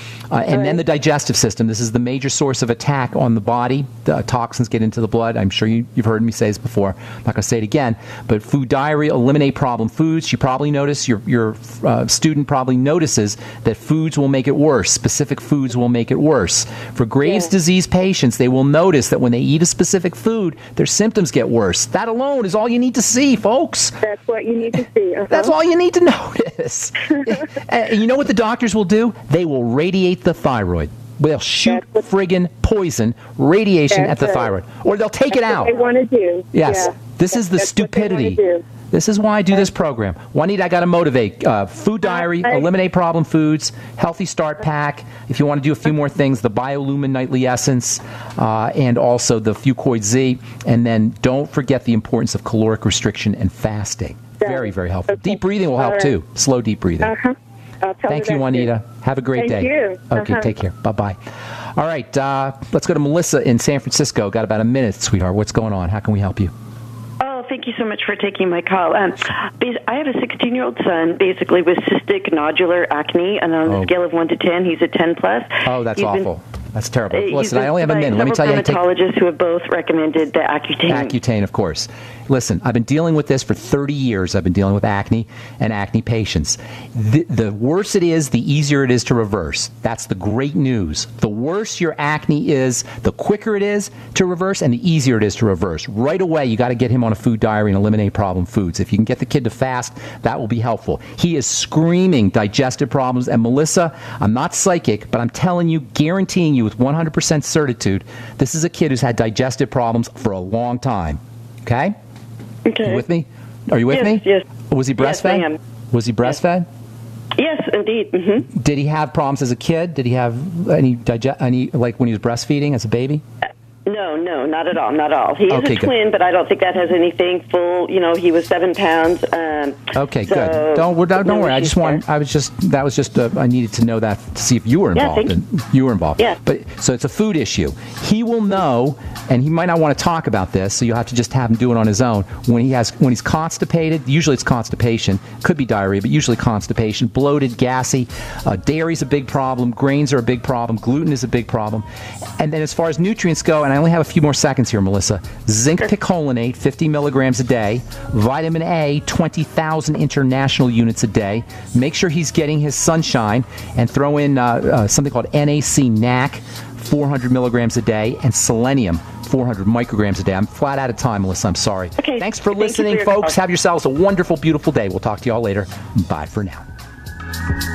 Uh, and right. then the digestive system. This is the major source of attack on the body. The toxins get into the blood. I'm sure you, have heard me say this before. I'm not going to say it again. But food diarrhea, eliminate problem foods. You probably notice, your, your uh, student probably notices that foods will make it worse. Specific foods will make it worse. For Graves' yeah. disease patients, they will notice that when they eat a specific food, their symptoms get worse. That alone is all you need to see, folks. That's what you need to see. Uh-huh. That's all you need to notice. and you know what the doctors will do? They will radiate the thyroid. They'll shoot friggin' poison, radiation at the right. thyroid, or they'll take That's it out. they want to do. Yes, yeah. this is the stupidity. This is why I do this program. Juanita, I got to motivate. Uh, food diary, I, eliminate problem foods, healthy start pack. If you want to do a few more things, the Biolumin Nightly Essence, uh, and also the Fucoid Z. And then don't forget the importance of caloric restriction and fasting. Very, very helpful. Deep breathing will help too. Slow deep breathing. Uh-huh. Thank you, Juanita. Too. Have a great Thank day. You. Okay, uh-huh. take care. Bye bye. All right, uh, let's go to Melissa in San Francisco. Got about a minute, sweetheart. What's going on? How can we help you? Oh, thank you so much for taking my call. Um, I have a 16 year old son, basically with cystic nodular acne, and on oh. a scale of 1 to 10, he's a 10 plus. Oh, that's he's awful. Been, that's terrible. Uh, Listen, I only have a minute. Let me tell you. Dermatologists who have both recommended the Accutane. Accutane, of course. Listen, I've been dealing with this for 30 years. I've been dealing with acne and acne patients. The, the worse it is, the easier it is to reverse. That's the great news. The worse your acne is, the quicker it is to reverse, and the easier it is to reverse. Right away, you got to get him on a food diary and eliminate problem foods. If you can get the kid to fast, that will be helpful. He is screaming digestive problems. And Melissa, I'm not psychic, but I'm telling you, guaranteeing you with 100% certitude, this is a kid who's had digestive problems for a long time. Okay? Okay. You with me? Are you with yes, me? Yes. Was he breastfed? Yes, I am. Was he breastfed? Yes, indeed. Mm-hmm. Did he have problems as a kid? Did he have any digest any like when he was breastfeeding as a baby? No, no, not at all, not at all. He is okay, a twin, good. but I don't think that has anything full. You know, he was seven pounds. Um, okay, so good. Don't don't, don't worry. I just want. I was just that was just. Uh, I needed to know that to see if you were involved. Yeah, and you were involved. Yeah. But so it's a food issue. He will know, and he might not want to talk about this. So you'll have to just have him do it on his own. When he has when he's constipated, usually it's constipation. Could be diarrhea, but usually constipation. Bloated, gassy. Uh, dairy's a big problem. Grains are a big problem. Gluten is a big problem. And then as far as nutrients go, and I only have a few more seconds here, Melissa. Zinc picolinate, 50 milligrams a day. Vitamin A, 20,000 international units a day. Make sure he's getting his sunshine and throw in uh, uh, something called NAC NAC, 400 milligrams a day, and selenium. 400 micrograms a day. I'm flat out of time, Melissa. I'm sorry. Okay. Thanks for Thank listening, for folks. Have yourselves a wonderful, beautiful day. We'll talk to you all later. Bye for now.